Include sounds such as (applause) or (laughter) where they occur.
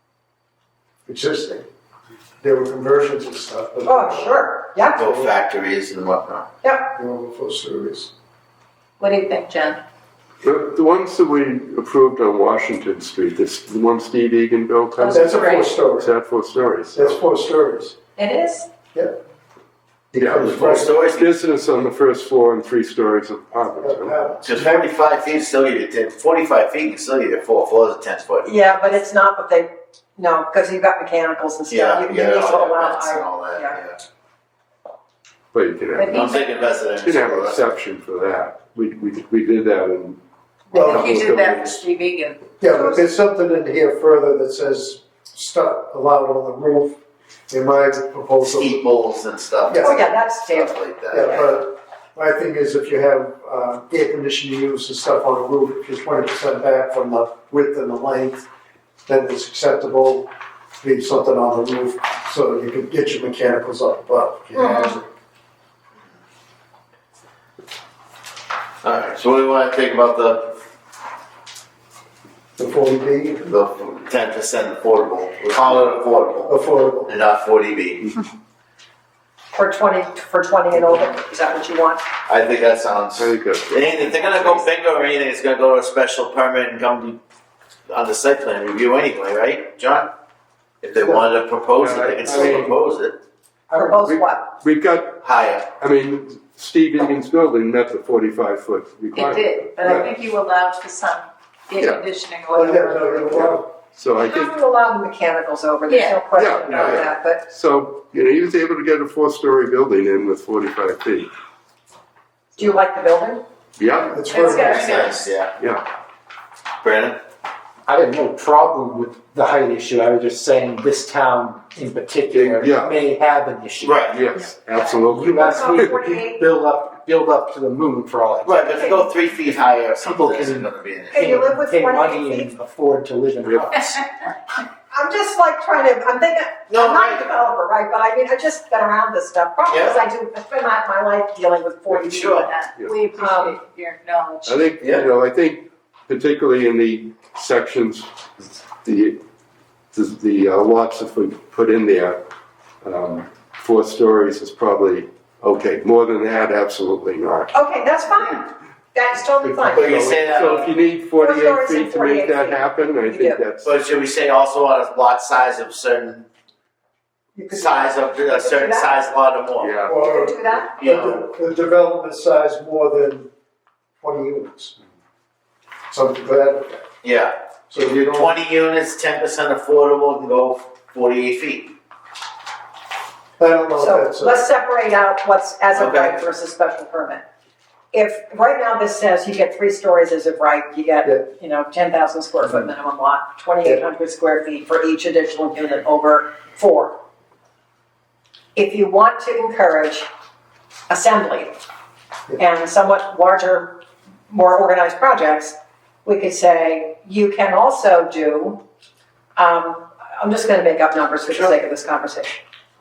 Existing. There were conversions and stuff, but. Oh, sure, yeah. Little factories and whatnot. They're over four stories. What do you think, Jen? The, the ones that we approved on Washington Street, this, the one Steve Egan built, Those- is That's a Right. four story. that four stories? That's four stories. It is? Yeah, Because the Four stories, Business on the first floor and three stories of apartments. right huh? now- because forty-five feet is still your, ten- forty-five feet can still your four floors of ten foot. Yeah, but it's not what they, no, because you've got mechanicals and stuff. Yeah, You- you you got need to all allow that vents and I- all that, yeah. yeah. But you can have, But I'm thinking you can have an residential. uh, exception for that. We, we, we did that in, I Well, think you did that for Steve Egan. yeah, but there's something in here further that says stuff allowed on the roof in my proposal. Yeah, Steeples and stuff. Yeah. Oh, yeah, that's Stuff standard. like that. but my thing is if you have, uh, air conditioning use and stuff on a roof, if you're twenty percent back from the width and the length, then it's acceptable, leave something on the roof so you can get your mechanicals up above. you know? Uh-huh. Alright, so what do you wanna think about the, The forty B, the ten percent affordable? We call it affordable affordable, and not forty B. For twenty, for twenty and older, is that what you want? I think that sounds. I think that's. And if they're gonna go big or anything, it's gonna go to a special permit and come on the site plan review anyway, right, John? If they wanted to propose it, they can Yeah, I- I still mean- propose it For both we- what? We've got, higher. I mean, Steve Egan's building met the forty-five foot It requirement. did, but I Yeah. think you allowed for some Yeah. Oh, air conditioning Oh, or well, yeah, no, whatever. you know, well, So I You think, have to allow the mechanicals over, there's no Yeah. question Yeah, about yeah. that, but so, you know, he was able to get a four-story building in with forty-five feet. do you like the building? Yeah, it's It's worth gotta it. That's nice, yeah. yeah, Brandon? I have no problem with the height issue, I was just saying this town in particular Yeah. may have an issue. Right. yes, absolutely. You ask me, Oh, 48. build up, build up to the moon for all I care. Right, but if you go three feet higher, or something, People it's can- gonna be an issue. Hey, you live with Pay 48 money and afford to live in Yep. house. I'm just like trying to, I'm thinking, No, I'm not I- a developer, right, but I mean, I've just been around this stuff, probably because I do, I spend my, my life dealing with forty Sure. (laughs) people. Yeah. We appreciate your knowledge. I think, you Yeah. know, I think particularly in the sections, the, the, the uh, lots that we put in there, um, four stories is probably, okay, more than that, absolutely not. Okay, that's fine, that's totally fine. But you say that- So if you need Four forty-eight stories and feet to make 48 that feet. happen, I Yeah. think that's, But should we say also on a lot size of certain You could- size of, a certain size lot or more? yeah. You Or- could do that? You know, The, the development size more than twenty units. Something to that, effect. yeah. so So if you you're don't, twenty units, ten percent affordable, can go forty-eight feet. I don't know if that's So a. let's separate out what's as of Okay. right versus special permit. If, right now this says you get three stories as of right, you get, Yeah. Mm-hmm. you know, ten thousand square foot minimum lot, twenty-eight hundred square feet for each additional unit over four. If you want to encourage assembly and somewhat larger, more organized projects, we could say, you can also do, um, I'm just gonna make up numbers for the Sure. sake of this conversation